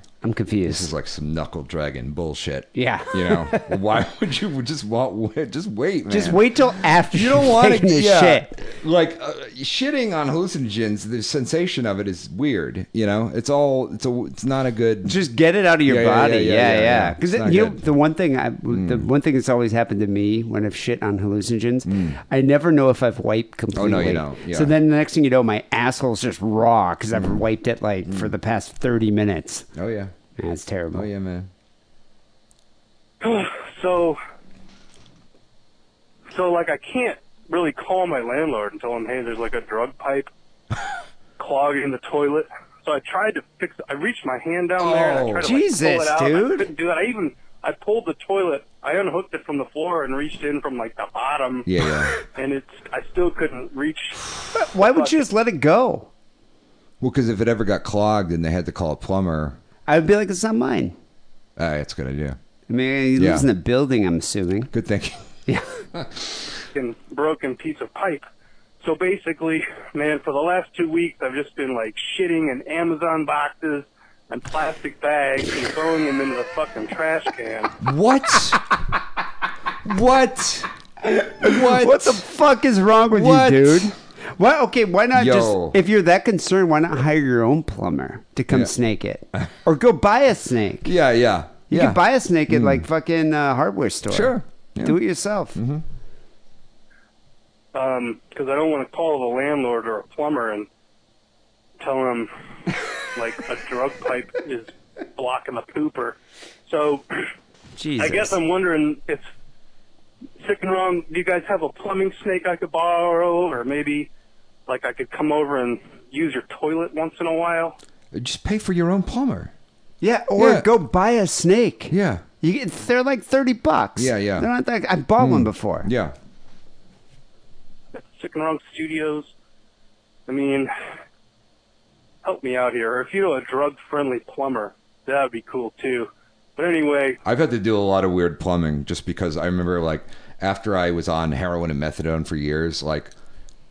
I'm confused. this is like some knuckle dragon bullshit. Yeah. You know why would you just want just wait? Man. Just wait till after You don't want to taking this yeah, shit. Like uh, shitting on hallucinogens, the sensation of it is weird. You know, it's all it's a it's not a good. Just get it out of your Yeah, yeah, body. yeah, Yeah, yeah, yeah, yeah. yeah. Because It's not you know, good. Mm. the one thing I, the one thing that's always happened to me when I've shit on hallucinogens, I never know if I've wiped completely. Mm. Oh, you don't. Yeah. Mm. So then the next thing you know, my asshole's just raw because I've wiped it like for the past thirty minutes. oh yeah, That's terrible. oh yeah, man. So, so like I can't really call my landlord and tell him, hey, there's like a drug pipe clogging the toilet. So I tried to fix. I reached my hand down there. And I Oh, tried to like, pull Jesus, it out. I dude. couldn't do that. I even I pulled the toilet. I unhooked it from the floor and reached in from like the bottom. Yeah, yeah. And it's I still couldn't reach. Why would you just let it go? Well, because if it ever got clogged and they had to call a plumber, I would be like, it's not mine. uh, it's a good idea. I mean, you Yeah. lives in a building, I'm assuming. Good thinking. fucking broken piece of pipe. So basically, man, for the last two weeks, I've just been like shitting in Amazon boxes and plastic bags and throwing them into the fucking trash can. What? what? What? What the fuck is wrong with What? you, dude? Why? Okay, why not Yo. just if you're that concerned, why not hire your own plumber to come Yeah. snake it, or go buy a snake? Yeah, yeah. You yeah. Mm. can buy a snake at like fucking uh, hardware store. Sure. Yeah. Mm-hmm. do it yourself. because um, I don't want to call the landlord or a plumber and tell him like a drug pipe is blocking the pooper. So Jesus, I guess I'm wondering if sick and wrong. Do you guys have a plumbing snake I could borrow, or maybe like I could come over and use your toilet once in a while? Just pay for your own plumber. yeah, or Yeah. go buy a snake. Yeah. you get, they're like thirty bucks. Yeah, yeah. Mm. They're not that. I bought one before. Yeah. Sick and wrong studios. I mean, help me out here. Or if you know a drug-friendly plumber, that would be cool too. But anyway, I've had to do a lot of weird plumbing just because I remember like after I was on heroin and methadone for years, like